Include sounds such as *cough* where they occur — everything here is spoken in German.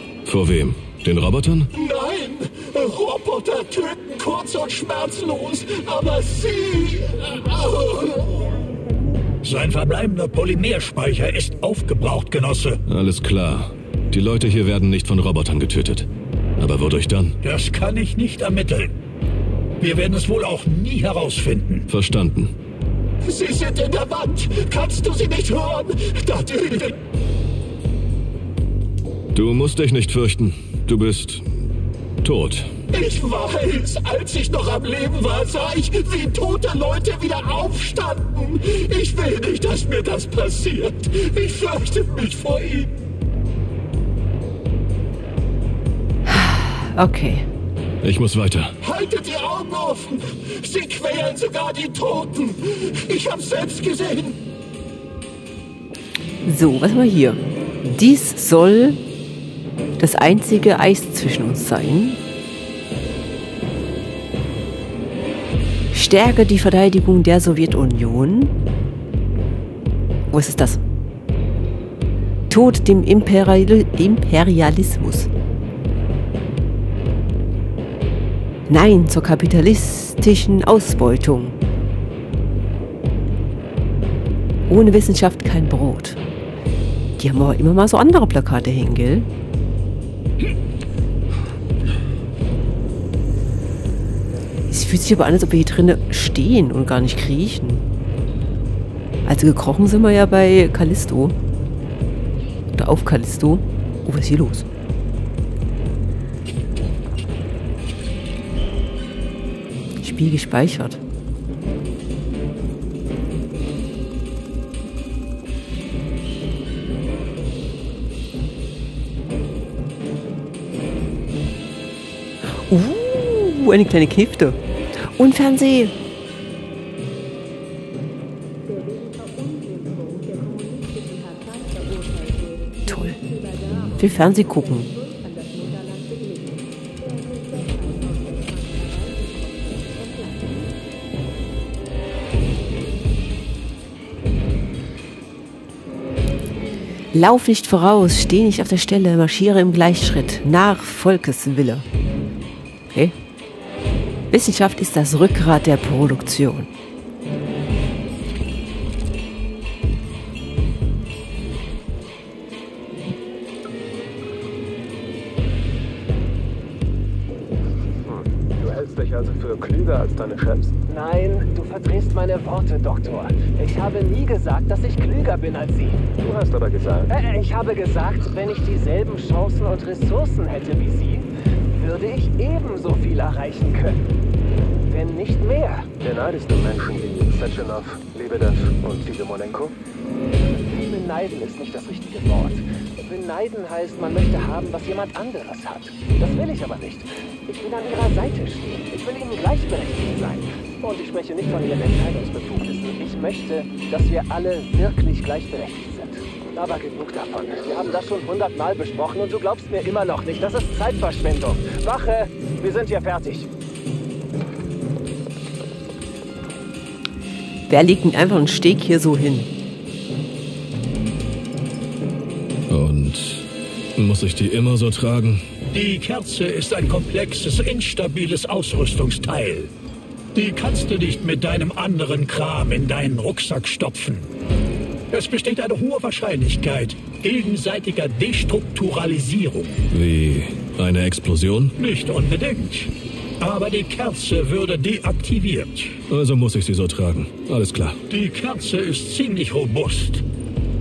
Vor wem? Den Robotern? Nein, Roboter töten kurz und schmerzlos, aber sie... Sein verbleibender Polymerspeicher ist aufgebraucht, Genosse. Alles klar. Die Leute hier werden nicht von Robotern getötet. Aber wodurch dann? Das kann ich nicht ermitteln. Wir werden es wohl auch nie herausfinden. Verstanden. Sie sind in der Wand. Kannst du sie nicht hören? Da drüben. Du musst dich nicht fürchten. Du bist tot. Ich weiß, als ich noch am Leben war, sah ich, wie tote Leute wieder aufstanden. Ich will nicht, dass mir das passiert. Ich fürchte mich vor ihnen. *sighs* Okay. Ich muss weiter. Haltet die Augen offen. Sie quälen sogar die Toten. Ich hab's selbst gesehen. So, was haben wir hier? Dies soll das einzige Eis zwischen uns sein. Stärke die Verteidigung der Sowjetunion. Wo ist das? Tod dem Imperial Imperialismus. Nein zur kapitalistischen Ausbeutung. Ohne Wissenschaft kein Brot. Die haben aber immer mal so andere Plakate hängen, fühlt sich aber an, als ob wir hier drinnen stehen und gar nicht kriechen. Also gekrochen sind wir ja bei Callisto. Oder auf Callisto. Oh, was ist hier los? Spiel gespeichert. Uh, eine kleine Knifte. Und Fernseh. Toll. Will Fernseh gucken. Lauf nicht voraus, steh nicht auf der Stelle, marschiere im Gleichschritt, nach Volkeswille. Okay. Wissenschaft ist das Rückgrat der Produktion. Meine Worte, Doktor. Ich habe nie gesagt, dass ich klüger bin als Sie. Du hast aber gesagt, Äh, ich habe gesagt, wenn ich dieselben Chancen und Ressourcen hätte wie Sie, würde ich ebenso viel erreichen können. Wenn nicht mehr. beneidest du Menschen wie Sechenov, Lebedev und Fidemonenko? Beneiden ist nicht das richtige Wort. Beneiden heißt, man möchte haben, was jemand anderes hat. Das will ich aber nicht. Ich will an ihrer Seite stehen. Ich will ihnen gleichberechtigt sein. Und ich spreche nicht von ihren Entscheidungsbefugnissen. Ich möchte, dass wir alle wirklich gleichberechtigt sind. Aber genug davon. Wir haben das schon hundertmal besprochen und du glaubst mir immer noch nicht. Das ist Zeitverschwendung. Wache, wir sind hier fertig. Wer legt denn einfach einen Steg hier so hin? Und muss ich die immer so tragen? Die Kerze ist ein komplexes, instabiles Ausrüstungsteil. Die kannst du nicht mit deinem anderen Kram in deinen Rucksack stopfen. Es besteht eine hohe Wahrscheinlichkeit gegenseitiger Destrukturalisierung. Wie eine Explosion? Nicht unbedingt. Aber die Kerze würde deaktiviert. Also muss ich sie so tragen. Alles klar. Die Kerze ist ziemlich robust.